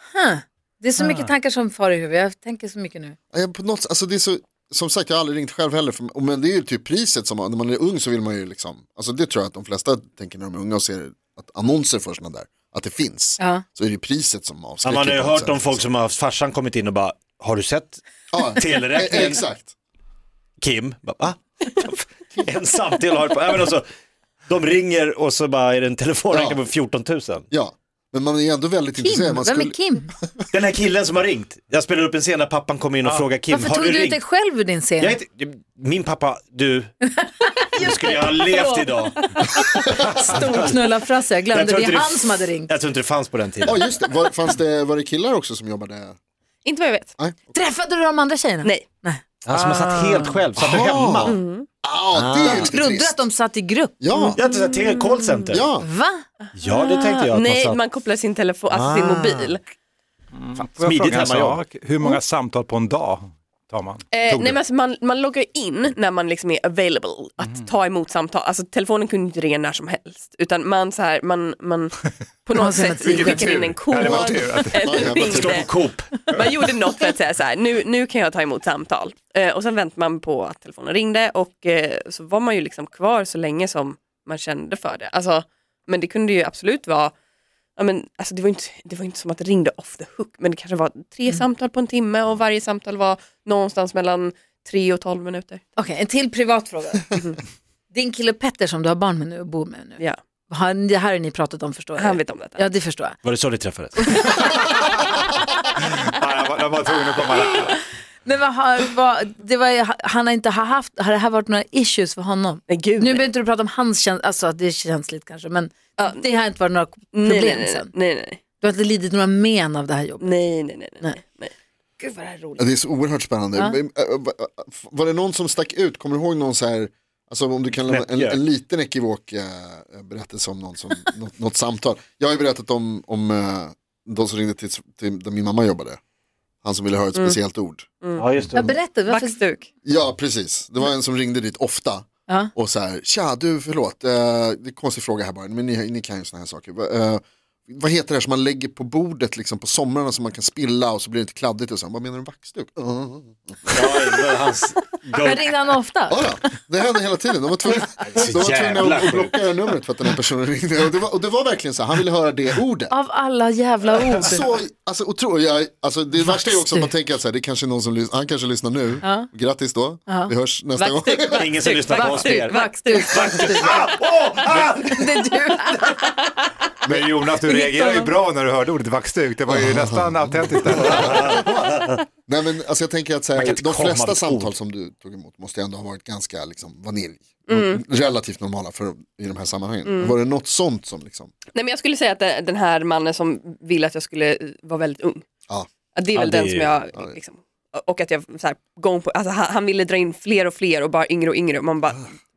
Det är så Ah. mycket tankar som far i huvudet. Jag tänker så mycket nu. Ja, på något, sätt- alltså det är så, som sagt, jag har aldrig ringt själv heller. För, men det är ju typ priset som, man- när man är ung så vill man ju liksom, alltså det tror jag att de flesta tänker när de är unga och ser att annonser för sådana där, att det finns. Ja. Så är det priset som Ja, avskräcker. man har ju på något hört sätt, om folk liksom. som har haft farsan kommit in och bara, har du sett Ja, e- teleräkningen? Exakt. Kim, bara, va? En samtidigt har på, ja, men alltså, de ringer och så bara är det en telefonräkning Ja. på 14 000. Ja, men man är ändå väldigt intresserad. Kim, Man vem är Kim? Den här killen som har ringt, jag spelade upp en scen när pappan kom in och frågade Kim, Varför har tog du du ut ringt? dig själv ur din scen? Jag är inte, min pappa, du, nu skulle jag ha levt idag. Stor knullarfrasse, jag glömde. Jag tror det inte är det- han som hade ringt. Jag tror inte det fanns på den tiden. Ja, just det. Var, fanns det, var det killar också som jobbade? Inte vad jag vet. Nej. Träffade du de andra tjejerna? Nej. Han som har satt helt själv, satt hemma. Ja, det är ju lite Trodde du trist. att de satt i grupp? Ja, Jag hade till callcenter. ja. Va? ja, det tänkte jag att man Nej, satt. man kopplar sin telefon, alltså sin mobil. Får jag Smidigt fråga en hemmajobb. sak? Hur många samtal på en dag tar man? Mm. Eh, Tog nej, du? men alltså man, man loggar ju in när man liksom är available att ta emot samtal. Alltså telefonen kunde inte ringa när som helst utan man så här, man, man på något sina sätt tider. skickade in en kod. Ja, det var Alltså, tur att- eller Står på ringde. Coop. Man gjorde något för att säga så här, nu, nu kan jag ta emot samtal. Eh, och sen väntade man på att telefonen ringde och eh, så var man ju liksom kvar så länge som man kände för det. Alltså, men det kunde ju absolut vara Ja, men, alltså det, var ju inte, det var ju inte som att det ringde off the hook, men det kanske var tre Mm. samtal på en timme och varje samtal var någonstans mellan tre och tolv minuter. Okej, en till privat fråga. Din kille Petter som du har barn med nu och bor med nu. Ja, Han, det här har ni pratat om förstår jag. han vet om detta. Ja, det förstår jag. Var det så ni träffades? Ja, jag var- jag var tvungen att komma där. Men vad har, vad, det var, han har inte haft, har det här varit några issues för honom? Nej gud. Nu nej. behöver inte du prata om hans känsla, alltså att det är känsligt kanske, men det har inte varit några problem nej, nej, nej, sen. nej, nej, Du har inte lidit några men av det här jobbet. nej, nej, nej, nej, nej. Gud vad det här är roligt. Ja, Det är så oerhört spännande. äh, Var det någon som stack ut? Kommer du ihåg någon så här, alltså om du kan lämna en, Näckjö. en liten ekivok eh, berättelse om någon som, något, något samtal. Jag har ju berättat om, om eh, de som ringde till, till där min mamma jobbade. Han som ville höra ett speciellt ord. Ja, just Jag berättade, varför... Backstuk. Ja, precis. Det var en som ringde dit ofta. Ja. Och så här, tja du förlåt, eh, det är en konstig fråga här bara, men ni, ni kan ju såna här saker. Va- Eh, vad heter det här som man lägger på bordet liksom på somrarna som man kan spilla och så blir det inte kladdigt och så. Vad menar du vaxduk? Uh. Ja, det var hans go. Men ringde han ofta? Ja, ja. det hände hela tiden. De var tvungna, de var tvungna jävla att sjukt. blocka det här numret för att den här personen ringde. Och det var, och det var verkligen så här, han ville höra det ordet. Av alla jävla ord. Så, alltså, otroligt, jag, alltså, det värsta är också att man tänker att så här, det är kanske är någon som lys- han kanske lyssnar nu. Ja. Grattis då, vi hörs nästa gång. Backstuk, backstuk, Ingen som lyssnar på oss backstuk, mer. Backstuk. Backstuk. Det är du. Men Jonas, du reagerar ju bra när du hörde ordet vaxduk. Det var ju nästan autentiskt där. Nej, men, alltså, jag tänker att så Man här, kan inte de komma flesta med samtal ord. som du tog emot måste ändå ha varit ganska liksom, vanilj. Mm. Relativt normala för, i de här sammanhangen. Var det något sånt som liksom, Nej men jag skulle säga att det- den här mannen som ville att jag skulle eh, vara väldigt ung. Ja. Att Det är Ja, väl det den är- som jag, ja, det- liksom, och att jag så här, gång på, alltså, han, han ville dra in fler och fler och bara yngre och yngre. Man bara,